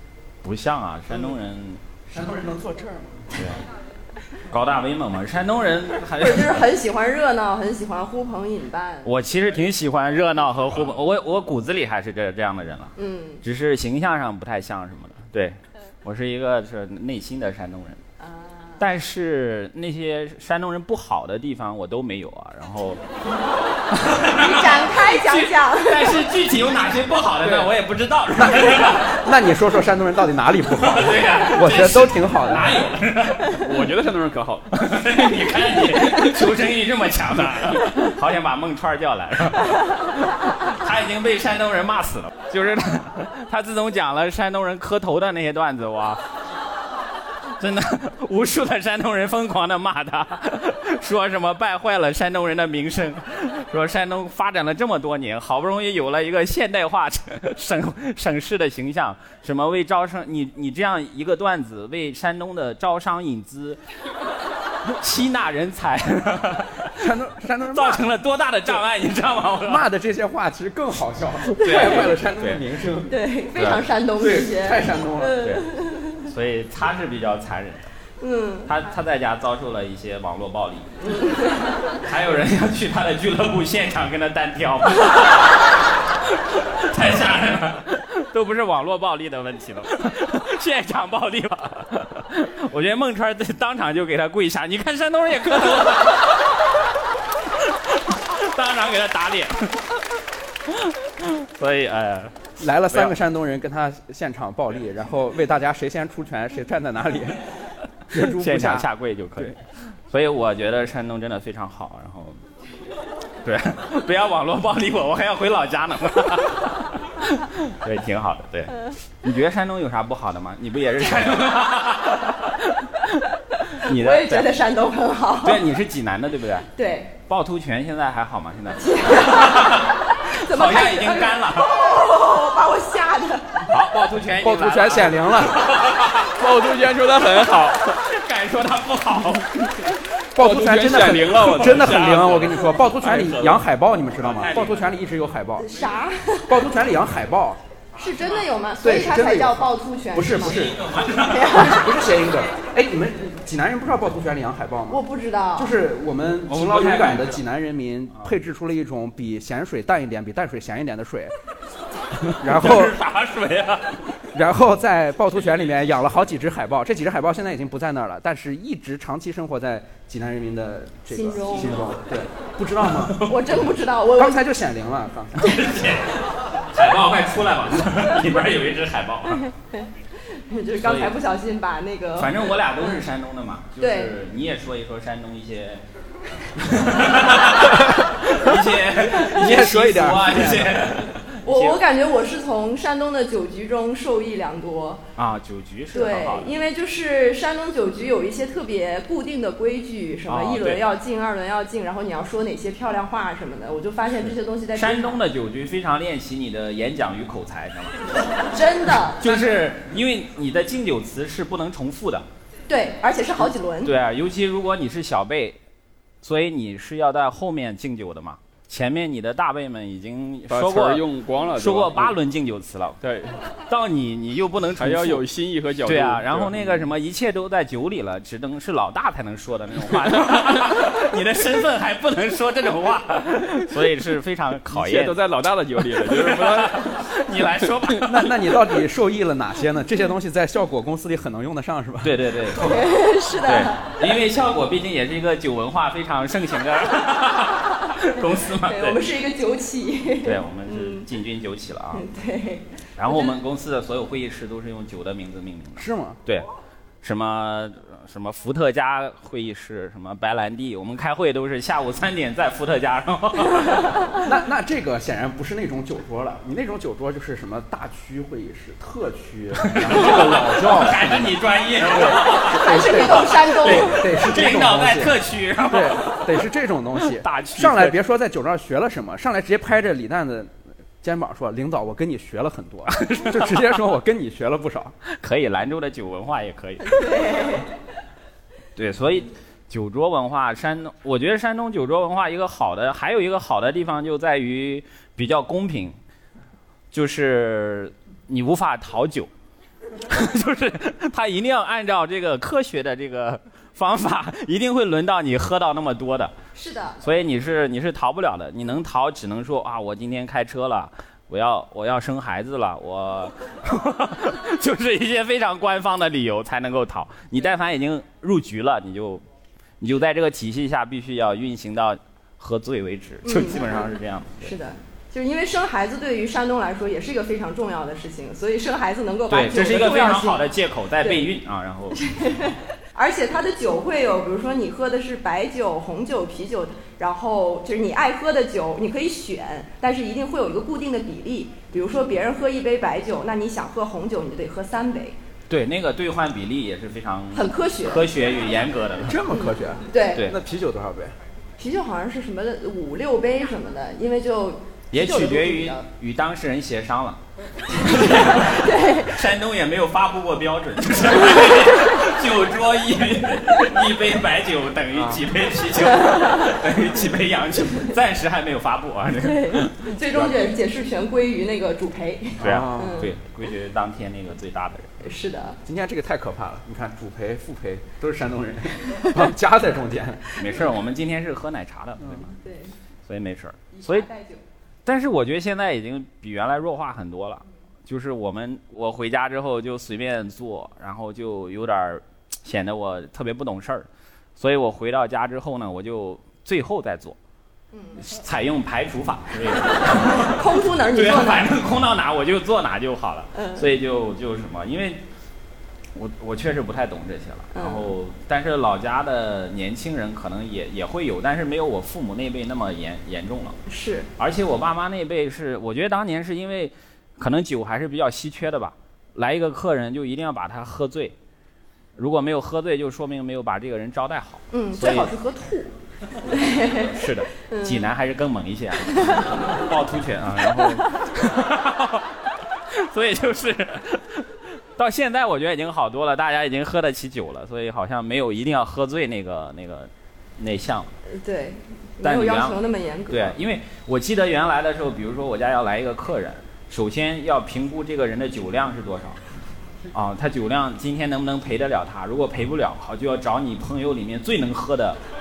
不像啊，山东人啊山东人能坐这儿吗？高大威 猛嘛，山东人还或者就是很喜欢热闹，很喜欢呼朋引伴，我其实挺喜欢热闹和互动，我我骨子里还是这这样的人了，嗯只是形象上不太像什么的。对，我是一个是内心的山东人，啊，但是那些山东人不好的地方我都没有啊。然后， 你展开讲讲。但是具体有哪些不好的呢？我也不知道。 是吧那你说说山东人到底哪里不好？ 对呀、我觉得都挺好的。哪 有？ 我觉得山东人可好了。你看你求生欲这么强的，好想把孟川儿叫来。他已经被山东人骂死了，就是他，他自从讲了山东人磕头的那些段子，哇， 真的无数的山东人疯狂的骂他， 说什么败坏了山东人的名声， 说山东发展了这么多年，好不容易有了一个现代化 省省省市的形象，什么为招商，你你这样一个段子为山东的招商引资。 吸纳人才， 山东山东人造骂成了多大的障碍，你知道吗？ 我骂的这些话其实更好笑，对败坏了山东的名声。对，非常山东这些。太山东了。对，所以他是比较残忍的，嗯，他他在家遭受了一些网络暴力，还有人要去他的俱乐部现场跟他单挑，太吓人了，都不是网络暴力的问题了，现场暴力吧？我觉得孟川当场就给他跪下，你看山东人也磕头，当场给他打脸，所以哎呀。来了三个山东人跟他现场暴力，然后为大家谁先出拳谁站在哪里，角逐不现场下。下跪就可以对。所以我觉得山东真的非常好，然后，对， 不要网络暴力我，我还要回老家呢。 对，挺好的。对，你觉得山东有啥不好的吗？你不也是山东的？ 你的我也觉得山东很好。对，你是济南的对不对？对，趵突泉现在还好吗？现在怎么好开像始已经干了。哦，把我吓的。 好，趵突泉已经趵来了突泉显灵了， 趵突泉说他很好，敢说他不好？趵突泉真趵突泉显的很灵了我操真的很吓死灵。啊我我跟你说，趵突泉里养海豹，你们知道吗太？厉害趵突泉里一直有海豹，啥？趵突泉里养海豹，是真的有吗？所对以它是真的才有叫趵突泉？不是吗不是，不是谐音梗。哎，你们济南人不知道趵突泉里养海豹吗？我不知道。就是我们勤劳勇敢的济南人民配置出了一种比咸水淡一点、比淡水咸一点的水，然后这是啥水啊？然后在趵突泉里面养了好几只海豹，这几只海豹现在已经不在那儿了，但是一直长期生活在济南人民的这个心中心中。对，不知道 吗？我真不知道，我刚才就显灵了，刚才。海豹快出来吧，里边有一只海啊豹。就是刚才不小心把那个反正我俩都是山东的嘛，就对是你也说一说山东一 些，一些你也说一点习俗啊，对一些 我一些我感觉我是从山东的酒局中受益良多。啊，酒局是很对好，的。因为就是山东酒局有一些特别固定的规矩，什哦么一轮对要敬，二轮要敬，然后你要说哪些漂亮话什么的，我就发现这些东西在山东的酒局非常练习你的演讲与口才，知 道吗？真的就是因为你的敬酒词是不能重复的，对，而且是好几轮。对啊，尤其如果你是小辈，所以你是要在后面敬酒的嘛。前面你的大辈们已经 把说词过儿用光了，说过对吧八，轮敬酒词了，对，到你你又不能重还复，要有新意和角度。对啊，然后那个什么，么，一切都在酒里了，只能是老大才能说的那种话，你的身份还不能说这种话，所以是非常考一切验都。在老大的酒里 了，就是说你来说吧。那那你到底受益了哪些呢？这些东西在效果公司里很能用得上，是吧？对对对是的，对，因为效果毕竟也是一个酒文化非常盛行的公司嘛，对我们对， 是一个酒企。对我们是进军酒企了啊。嗯对，然后我们公司的所有会议室都是用酒的名字命名的，是吗？对，什么什么伏特加会议室，什么白兰地，我们开会都是下午三点在伏特加，然后。那那这个显然不是那种酒桌了，你那种酒桌就是什么大区会议室、特区，然后这个老窖， 还是你专业，还是你懂山东。得得是这领种导东在西。特区，然后对，得是这种东西。大区上来别说在酒桌上学了什么，上来直接拍着李诞的肩膀说：“领导，我跟你学了很多。”就直接说：“我跟你学了不少。 可以，兰州的酒文化也可以。对，所以酒桌文化，山东，我觉得山东酒桌文化一个好的，还有一个好的地方就在于比较公平，就是你无法讨酒， 就是他一定要按照这个科学的这个方法，一定会轮到你喝到那么多的。是的，所以你是你是逃不了的，你能逃只能说啊，我今天开车了，我要我要生孩子了，我 就是一些非常官方的理由才能够逃。你但凡已经入局了，你就你就在这个体系下必须要运行到喝醉为止，就基本嗯上是这样。是的。就是因为生孩子对于山东来说也是一个非常重要的事情，所以生孩子能够把对，酒这是的一个重非要常性好的借口，在备孕啊，然 后而且它的酒会有，比如说你喝的是白酒、红酒、啤酒，然后就是你爱喝的酒，你可以选，但是一定会有一个固定的比例。比如说别人喝一杯白酒，那你想喝红酒，你就得喝三杯，对那个兑换比例也是非常很科学。嗯科学与严格的”。这么科 学？对，对那啤酒多少杯？啤酒好像是什么的五六杯什么的，因为就也啤酒取的决不于一样与当事人协商了。 山东也没有发布过标准，就是酒桌一一杯白酒等于几杯啤酒， 等于几杯洋酒，暂时还没有发布啊。这个最终解解释权归于那个主陪。 对啊啊，对，归结当天那个最大的人。是的，今天这个太可怕了！你看，主陪、副陪都是山东人，把家在中间。没事儿，我们今天是喝奶茶的，对吧？对，所以没事儿。所以以茶代酒但是我觉得现在已经比原来弱化很多了，就是我们我回家之后就随便做，然后就有点儿显得我特别不懂事儿，所以我回到家之后呢，我就最后再做，嗯采用排除法，空出哪 儿你对啊坐，哪儿。反正空到哪我就做哪就好了，嗯所以就就什么，因为我我确实不太懂这些了，嗯然后但是老家的年轻人可能也也会有，但是没有我父母那辈那么严严重了。是而且我爸妈那辈是，我觉得当年是因为可能酒还是比较稀缺的吧，来一个客人就一定要把他喝醉，如果没有喝醉，就说明没有把这个人招待好。嗯，所以最好是喝吐。是的，济南还是更猛一些啊， 趵突泉啊，然后，所以就是到现在我觉得已经好多了，大家已经喝得起酒了，所以好像没有一定要喝醉那个那个那项了。对，没但有你要原求那么严格。对，啊因为我记得原来的时候，比如说我家要来一个客人，首先要评估这个人的酒量是多少。啊，他酒量今天能不能陪得了他？如果陪不了，好就要找你朋友里面最能喝的